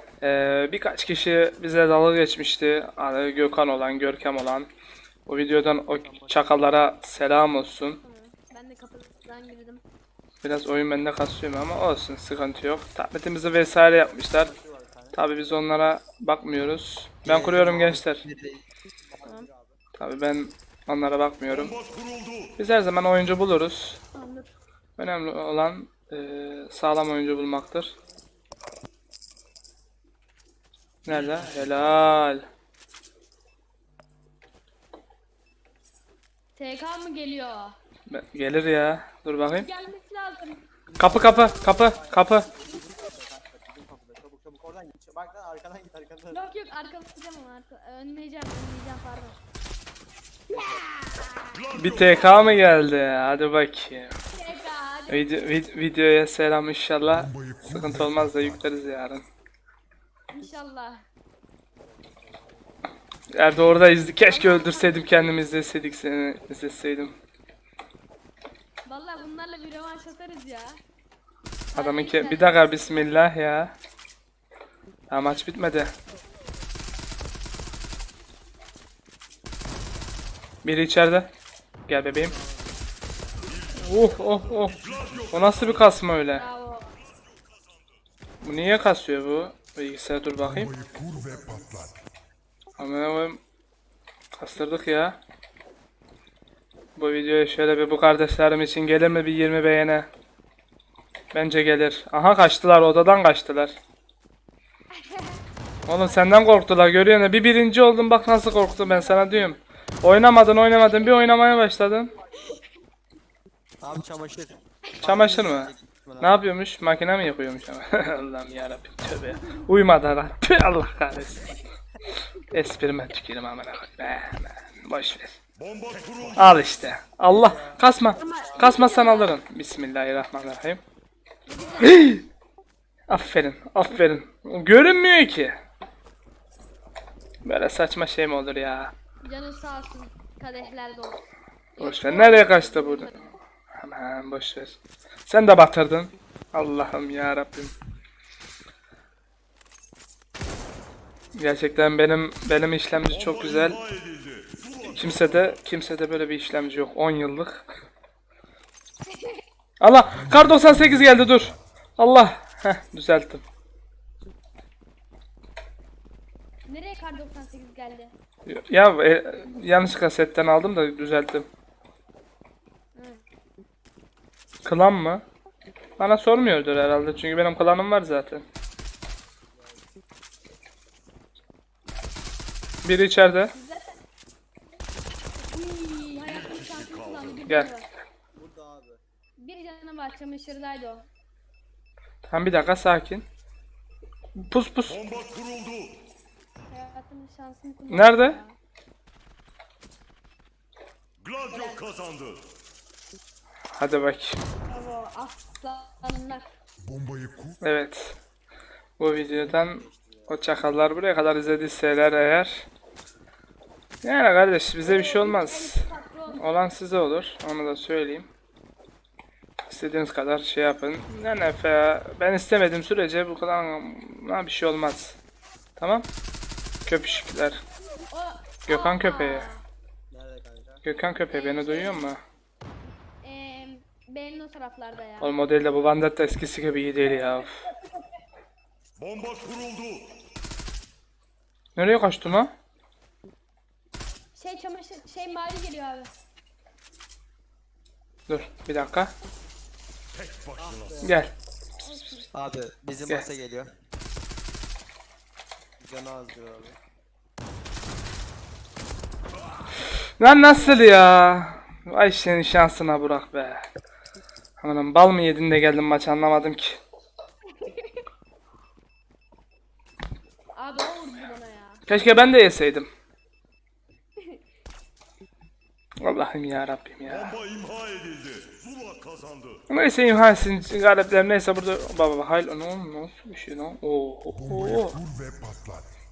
Ee, birkaç kişi bize dalga geçmişti. Adı Gökhan olan, Görkem olan. Bu videodan o çakallara selam olsun. Ben de kapıdan girdim. Biraz oyun bende kasıyor ama olsun sıkıntı yok. Tabletimizi vesaire yapmışlar. Tabi biz onlara bakmıyoruz. Ben kuruyorum gençler. Tabi ben onlara bakmıyorum. Biz her zaman oyuncu buluruz. Önemli olan eee, sağlam oyuncu bulmaktır. Nerede? Helal. TK mı geliyor? Be- Gelir ya. Dur bakayım. Gelmesi lazım. Kapı kapı kapı kapı. Çabuk çabuk oradan git. Bak lan arkadan git arkadan. Yok yok arka bakacağım ama arka. Önleyeceğim önleyeceğim pardon. Bir TK mı geldi? Hadi bakayım. Video, vid- videoya selam inşallah. Sıkıntı olmaz da yükleriz yarın. İnşallah. Eğer de orada izli keşke öldürseydim kendimi izleseydik seni izleseydim. Vallahi bunlarla bir rövanş atarız ya. Adamın ki bir dakika bismillah ya. Ya maç bitmedi. Biri içeride. Gel bebeğim. Oh oh oh. O nasıl bir kasma öyle? Bu niye kasıyor bu? Bilgisayar dur bakayım. Aman Allah'ım. Kastırdık ya. Bu videoya şöyle bir bu kardeşlerim için gelir mi bir 20 beğeni? Bence gelir. Aha kaçtılar odadan kaçtılar. Oğlum senden korktular görüyor musun? Bir birinci oldun bak nasıl korktu ben sana diyorum. Oynamadın oynamadın bir oynamaya başladın. Abi çamaşır. Çamaşır mı? Ne yapıyormuş? Makine mi yapıyormuş ama? Allah'ım yarabbim tövbe. Uyumadı lan. Tüh, Allah kahretsin. Esprime tükürüm amına koyayım. Boş ver. Al işte. Allah kasma. Kasmazsan alırım. Bismillahirrahmanirrahim. Hii! aferin. Aferin. Görünmüyor ki. Böyle saçma şey mi olur ya? Canın sağ olsun. Kadehler dolu. Boş ver. Nereye kaçtı burada? Hemen boş ver. Sen de batırdın. Allah'ım ya Rabbim. Gerçekten benim benim işlemci çok güzel. Kimse de kimse de böyle bir işlemci yok. 10 yıllık. Allah, kar 98 geldi dur. Allah. Heh, düzelttim. Nereye kar 98 geldi? Ya e, yanlışlıkla setten aldım da düzelttim. Klan mı? Bana sormuyordur herhalde çünkü benim klanım var zaten. Biri içeride. Uy, hayatım şansını kullandı. Bir Gel. canı var. Burada abi. Bir canı var çamaşırdaydı o. Tamam bir dakika sakin. Pus pus. Şansını. Nerede? ya. Gladio kazandı. Hadi bak. Bravo aslanlar. Bombayı kur. Evet. Bu videodan o çakallar buraya kadar izlediyseler eğer. Yani kardeş bize bir şey olmaz. Olan size olur. Onu da söyleyeyim. İstediğiniz kadar şey yapın. Ne nefe. Ben istemedim sürece bu kadar bir şey olmaz. Tamam? Köpüşükler. Gökhan köpeği. Nerede kanka? Gökhan köpeği beni duyuyor mu? Eee benim o taraflarda ya. O modelde bu Vandetta eskisi gibi iyi değil ya. Of. Bomba kuruldu. Nereye kaçtın ha? Şey çamaşır şey mavi geliyor abi. Dur bir dakika. Gel. Abi bizim Gel. masa geliyor. Canı azdır abi. Lan nasıl ya? Ay senin şansına Burak be. Amanım bal mı yedin de geldin maç anlamadım ki. Abi o vurdu bana ya. Keşke ben de yeseydim. Allah'ım ya Rabbim ya. Bomba imha edildi. Zula kazandı. Neyse imha etsin galipler neyse burada baba baba hayır ne nasıl bir şey lan? Oo.